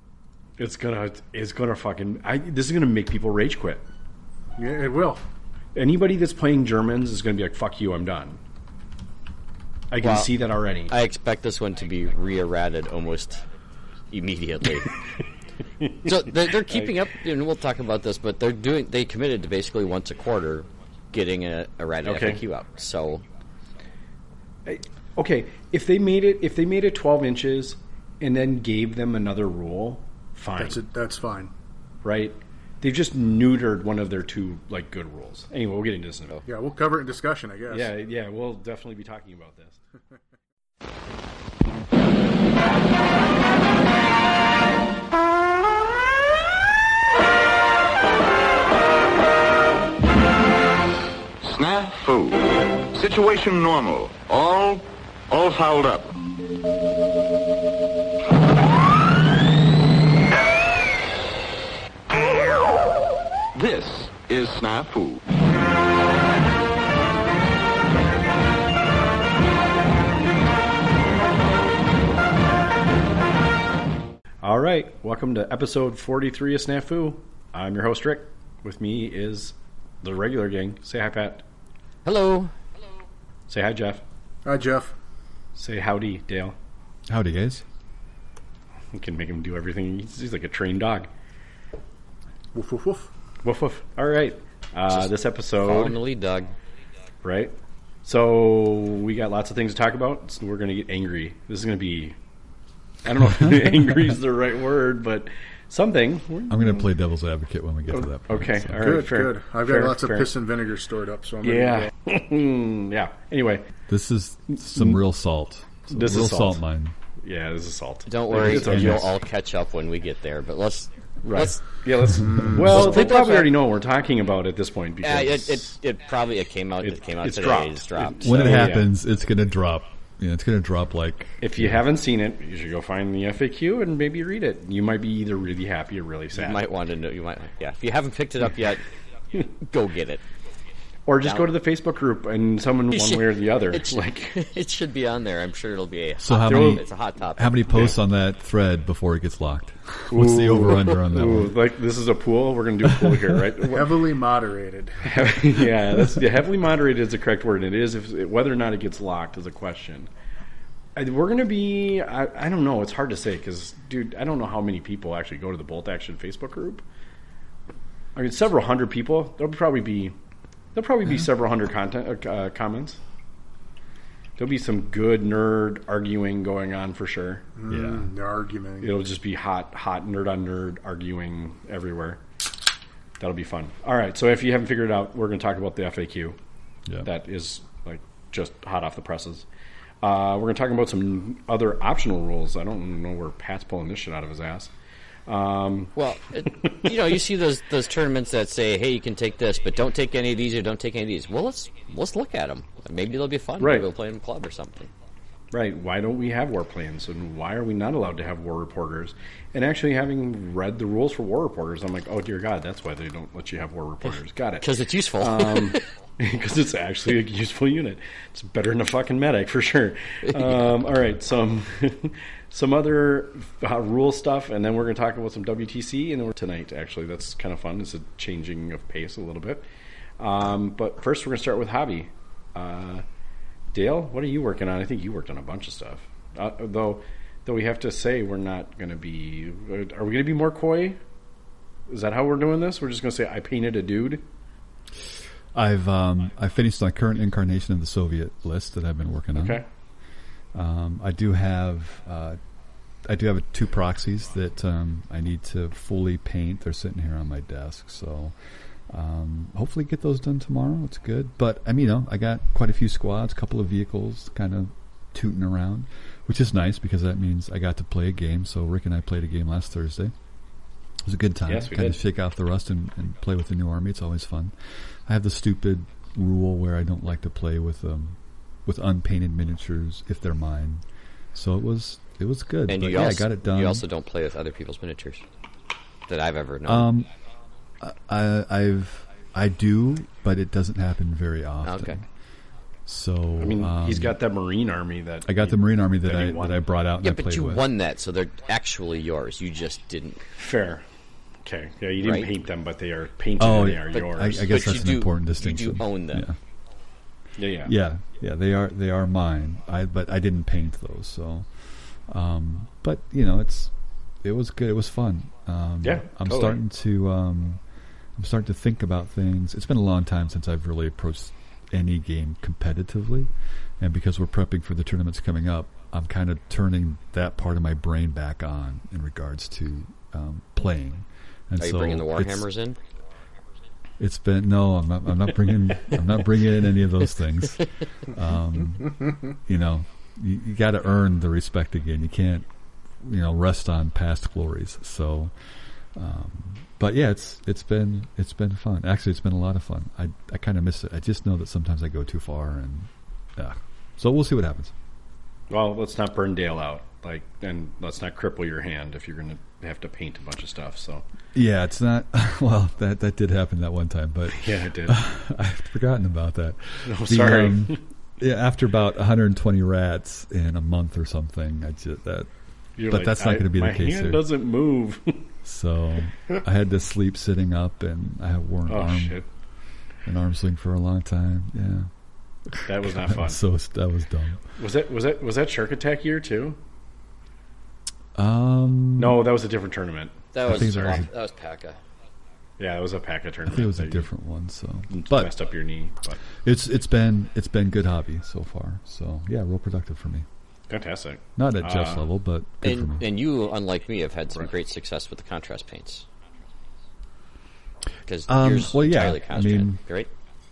It's gonna. It's gonna fucking. I, this is gonna make people rage quit. Yeah, it will. Anybody that's playing Germans is gonna be like, "Fuck you, I'm done." I can Well, see that already. I expect this one to be re-errated almost immediately. so they're, they're keeping up, and we'll talk about this, but they're doing. They committed to basically once a quarter getting a errated Okay. FAQ up. So okay, if they made it, if they made it 12 inches, and then gave them another rule, fine. That's it. That's fine. Right? They've just neutered one of their two like good rules. Anyway, we'll get into this in a bit. Yeah, we'll cover it in discussion, I guess. Yeah, yeah, we'll definitely be talking about this. Snafu. Situation normal. All, all fouled up. This is Snafu. All right, welcome to episode 43 of Snafu. I'm your host Rick. With me is the regular gang. Say hi, Pat. hello, Say hi, Jeff. Hi, Jeff. Say howdy, Dale. Howdy, guys. You can make him do everything. He's, he's like a trained dog. Woof woof woof. Woof woof. All right. Uh, this following the episode, lead dog. right? So we got lots of things to talk about. So we're going to get angry. This is going to be. I don't know if angry is the right word, but something. We're- I'm going to play devil's advocate when we get to that point. Okay. so. All right. Good, fair, good. I've fair, got lots fair. of piss and vinegar stored up, so I'm ready to Yeah. Hmm, yeah. Anyway, This is some real salt. Some This is real salt. mine. yeah, this is salt. Don't worry, It's okay. you'll all catch up when we get there. But let's let's. Yeah, let's. Well, they pull that probably back. already know what we're talking about at this point because Yeah, uh, it, it, it probably it came out. It, It- came out it's today. dropped. It just dropped. It- When So, it yeah. happens, it's going to drop. You know, it's going to drop like if you haven't seen it, you should go find the FAQ and maybe read it. You might be either really happy or really sad. you might want to know. You might. Yeah, if you haven't picked it up yet, go get it. or just go to the Facebook group and someone one way or the other. It should, Like, it should be on there. I'm sure it'll be a. So hot how top- many- It's a hot topic. how many posts on that thread before it gets locked? What's the over under on that ooh, one? like this is a pool. We're going to do a pool here, go. right? Heavily moderated. yeah, that's, yeah, heavily moderated is the correct word. It is if, whether or not it gets locked is a question. I, we're going to be. I, I don't know. It's hard to say because, dude, I don't know how many people actually go to the Bolt Action Facebook group. I mean, several hundred people. There'll probably be there'll probably be several hundred content uh, comments. There'll be some good nerd arguing going on for sure. Yeah. Mm, arguing. It'll just be hot, hot nerd on nerd arguing everywhere. That'll be fun. All right. So if you haven't figured it out, we're going to talk about the FAQ. Yeah. That is like just hot off the presses. Uh, we're going to talk about some other optional rules. I don't know where Pat's pulling this shit out of his ass. Um, Well, it, you know, you see those those tournaments that say, "Hey, you can take this, but don't take any of these, or don't take any of these." Well, let's let's look at them. Maybe they'll be fun. Right. Maybe we'll play in a club or something. Right. Why don't we have war plans? And why are we not allowed to have war reporters? And actually, having read the rules for war reporters, I'm like, oh dear God, that's why they don't let you have war reporters. Got it. Um, Because it's useful. Because it's actually a useful unit. It's better than a fucking medic for sure. Um, all right, some some other uh, rule stuff, and then we're going to talk about some WTC and then we're tonight. Actually, that's kind of fun. It's a changing of pace a little bit. Um, but first, we're going to start with hobby. Uh, Dale, what are you working on? I think you worked on a bunch of stuff. Uh, though, though we have to say we're not going to be. uh, Are we going to be more coy? Is that how we're doing this? We're just going to say I painted a dude. I've um, I finished my current incarnation of the Soviet list that I've been working on. Okay. Um, I do have uh, I do have two proxies that um, I need to fully paint. They're sitting here on my desk, so um, hopefully get those done tomorrow. It's good, but I mean, you know, I got quite a few squads, a couple of vehicles, kind of tooting around, which is nice because that means I got to play a game. So Rick and I played a game last Thursday. It was a good time. Yes, we kind did. of shake off the rust and, and play with the new army. It's always fun. I have the stupid rule where I don't like to play with um, with unpainted miniatures if they're mine. So it was it was good. and but you yeah, also I got it done. You also don't play with other people's miniatures that I've ever known. um, I, I- I've I do, but it doesn't happen very often. Okay. So I mean, um, he's got that Marine Army that I got the Marine Army that That he I won. that I brought out and Yeah, I played but you with. won that, so they're actually yours. You just didn't. fair. Okay, yeah, you didn't Right. paint them, but they are painted. Oh, and they yeah. are But yours. I, I guess But you that's an do- important you do distinction. own them. Yeah. yeah, yeah, yeah, yeah, they are they are mine. I but I didn't paint those, so. Um, but you know, it's it was good. It was fun. Um, Yeah, I'm totally. starting to um, I'm starting to think about things. It's been a long time since I've really approached any game competitively, and because we're prepping for the tournaments coming up, I'm kind of turning that part of my brain back on in regards to um, playing. And Are you so bringing the it's- Warhammers in? it's been no, I'm not, I'm not bringing I'm not bringing in any of those things. Um, you know, you, you got to earn the respect again. You can't you know rest on past glories. So, um, but yeah, it's it's been it's been fun. Actually, it's been a lot of fun. I I kind of miss it. I just know that sometimes I go too far, and yeah. So we'll see what happens. Well, let's not burn Dale out, like, and let's not cripple your hand if you're going to have to paint a bunch of stuff. So Yeah, it's not well that that did happen that one time, but yeah, it did. I've forgotten about that. I'm sorry. um, yeah, after about 120 rats in a month or something, I just that. You're but that's not I- gonna be the my case hand here. doesn't move. So I had to sleep sitting up, and I wore an oh arm shit, an arm sling for a long time. Yeah, that was not fun. so s- that was dumb. Was that was that was that Shark Attack year too? Um, No, that was a different tournament. That I was think there is that was Paka. Yeah, it was a PACA I tournament. think it was a that different one. So, you but messed up your knee. But it's it's been it's been good hobby so far. So yeah, real productive for me. fantastic. Not at Jeff's Uh, level, but good for me. And and you, unlike me, have had some great success with the contrast paints. Because Um, yours well, yeah, entirely I contrast, mean- right?